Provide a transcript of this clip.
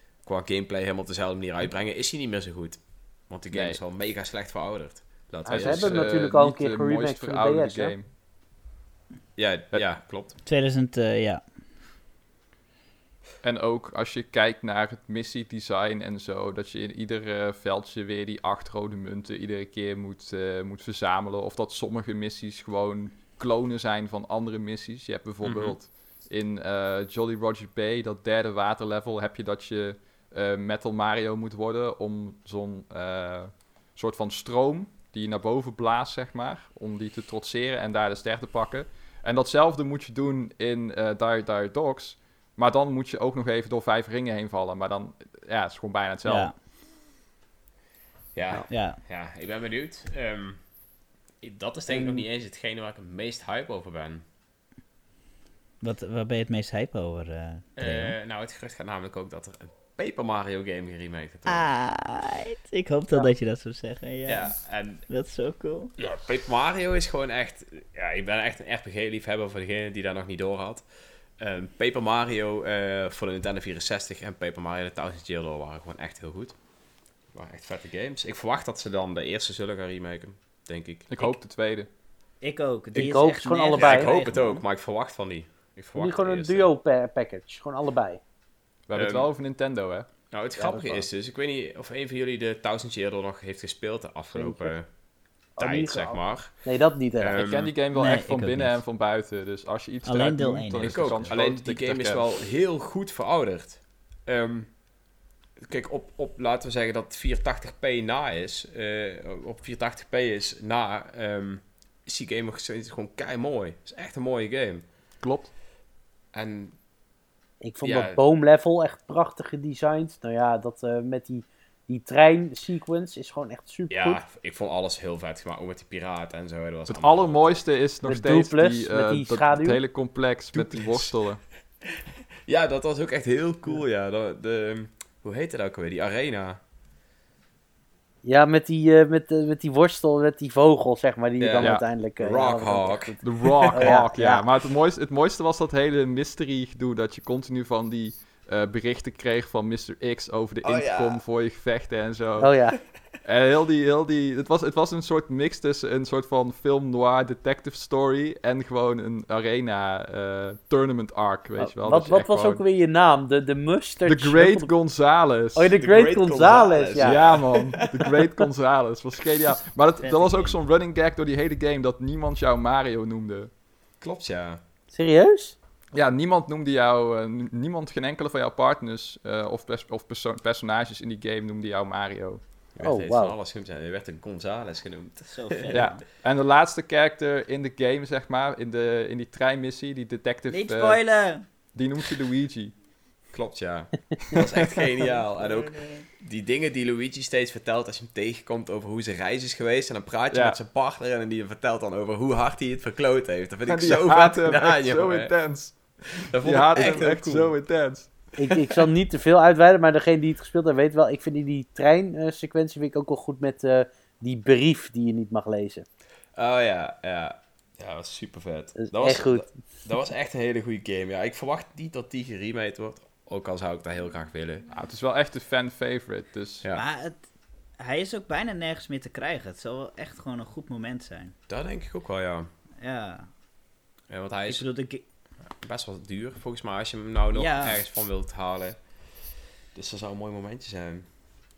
qua gameplay helemaal op dezelfde manier uitbrengen, is hij niet meer zo goed. Want de game Nee. is wel mega slecht verouderd. Laten we ze hebben zijn. natuurlijk al een keer de geremaked voor de verouderde DS, hè? Ja, ja, klopt. 2000, eh, ja. En ook als je kijkt naar het missiedesign en zo, dat je in ieder eh, veldje weer die acht rode munten iedere keer moet, eh, moet verzamelen. Of dat sommige missies gewoon klonen zijn van andere missies. Je hebt bijvoorbeeld in eh, Jolly Roger Bay, dat derde waterlevel, heb je dat je eh, Metal Mario moet worden om zo'n eh, soort van stroom die je naar boven blaast, zeg maar, om die te trotseren en daar de ster te pakken. En datzelfde moet je doen in eh Dire Dire Dogs. Maar dan moet je ook nog even door vijf ringen heen vallen. Maar dan, ja, het is gewoon bijna hetzelfde. Ja, Ja, ja. ja, ik ben benieuwd. Ehm, dat is denk ik nog niet eens hetgene waar ik het meest hype over ben. Wat, waar ben je het meest hype over? eh? Eh, nou, het gerucht gaat namelijk ook dat er een Paper Mario game geremaked. Ah, ik hoop dan Ja. dat je dat zou zeggen. Ja, ja, en dat is zo cool. Ja, Paper Mario is gewoon echt... Ja, ik ben echt een RPG-liefhebber voor degene die daar nog niet door had. Ehm, Paper Mario eh, voor de Nintendo 64 en Paper Mario The Thousand Year Door waren gewoon echt heel goed. waren echt vette games. Ik verwacht dat ze dan de eerste zullen gaan remaken, denk ik. Ik hoop de tweede. Ik ook. Die Ik is hoop gewoon Ja, allebei. ik hoop het ook, maar ik verwacht van die. Ik Niet verwacht gewoon de een duo pa- package. Gewoon allebei. We hebben het Ehm, wel over Nintendo, hè? Nou, het Ja, grappige is dus, ik weet niet of een van jullie de Thousand Year Door nog heeft gespeeld de afgelopen Zeker. Oh, tijd, zeg maar. Nee, dat niet. hè. Eh, ik ken die game wel nee, echt van binnen niet. en van buiten. Dus als je iets Alleen deel dan hè? is Ik de ook. kans Alleen die ik het game is wel heel goed verouderd. Ehm, kijk, op, op, laten we zeggen dat 480p na is. eh, op 480p is na. ehm, is die game nog steeds gewoon kei mooi. Het is echt een mooie game. Klopt. En Ik vond Ja. dat boomlevel echt prachtig gedesigned. Nou ja, dat eh, met die, die trein sequence is gewoon echt super goed. ja, ik vond alles heel vet gemaakt. Ook met die piraten en zo. Dat was Het allermooiste is nog Met steeds Dupless, die, met eh, die dat, het hele complex met die worstelen. Ja, dat was ook echt heel cool, ja. De, de, hoe heet het ook alweer? Die arena. Ja, met die, eh, met, eh, met die worstel, met die vogel, zeg maar, die je dan Ja. uiteindelijk... eh, Rockhawk. De Rock Oh, ja. ja. Maar het mooiste, het mooiste was dat hele mystery gedoe. Dat je continu van die eh, berichten kreeg van Mr. X over de Oh, ja. voor je gevechten en zo. Oh ja, En heel die, heel die, het, was, het was een soort mix tussen een soort van film noir detective story en gewoon een arena eh, tournament arc, weet je wel. Wat, wat was gewoon- ook weer je naam? De, de mustard... The Great Gonzales. Oh, The Great, Great Gonzales, Gonzales, ja. Ja, man. The Great Gonzales. Was geniaal. Maar dat, dat was ook zo'n running gag door die hele game dat niemand jou Mario noemde. Klopt, ja. Serieus? Ja, niemand noemde jou, eh, niemand, geen enkele van jouw partners eh, of, pers- of perso- personages in die game noemde jou Mario. Je werd Oh, van alles genoemd. Je werd een Gonzales genoemd. Zo vet. Ja, en de laatste character in de game, zeg maar, in, de, in die treinmissie, die detective, Niet eh, spoilen! die noemt je Luigi. Klopt, ja. Dat was echt geniaal. En ook die dingen die Luigi steeds vertelt als je hem tegenkomt over hoe zijn reis is geweest. En dan praat je Ja. met zijn partner en die vertelt dan over hoe hard hij het verkloot heeft. Dat vind ik En zo vet gedaan, zo intens. Dat vond Die ik echt cool. zo intens. Ik, ik zal niet te veel uitweiden, maar degene die het gespeeld heeft weet wel. Ik vind die, die treinsequentie vind ik ook wel goed met eh, die brief die je niet mag lezen. Oh ja, ja. Ja, dat was super vet. Dat is was, echt goed. Dat, dat was echt een hele goede game. Ja, ik verwacht niet dat die geremade wordt. Ook al zou ik dat heel graag willen. Ja, het is wel echt een fan favorite, dus... Ja. Maar het, hij is ook bijna nergens meer te krijgen. Het zal wel echt gewoon een goed moment zijn. Dat denk ik ook wel, ja. Ja, ja want hij ik is bedoel, de, best wel duur, volgens mij, als je hem nou nog Ja. ergens van wilt halen. Dus dat zou een mooi momentje zijn.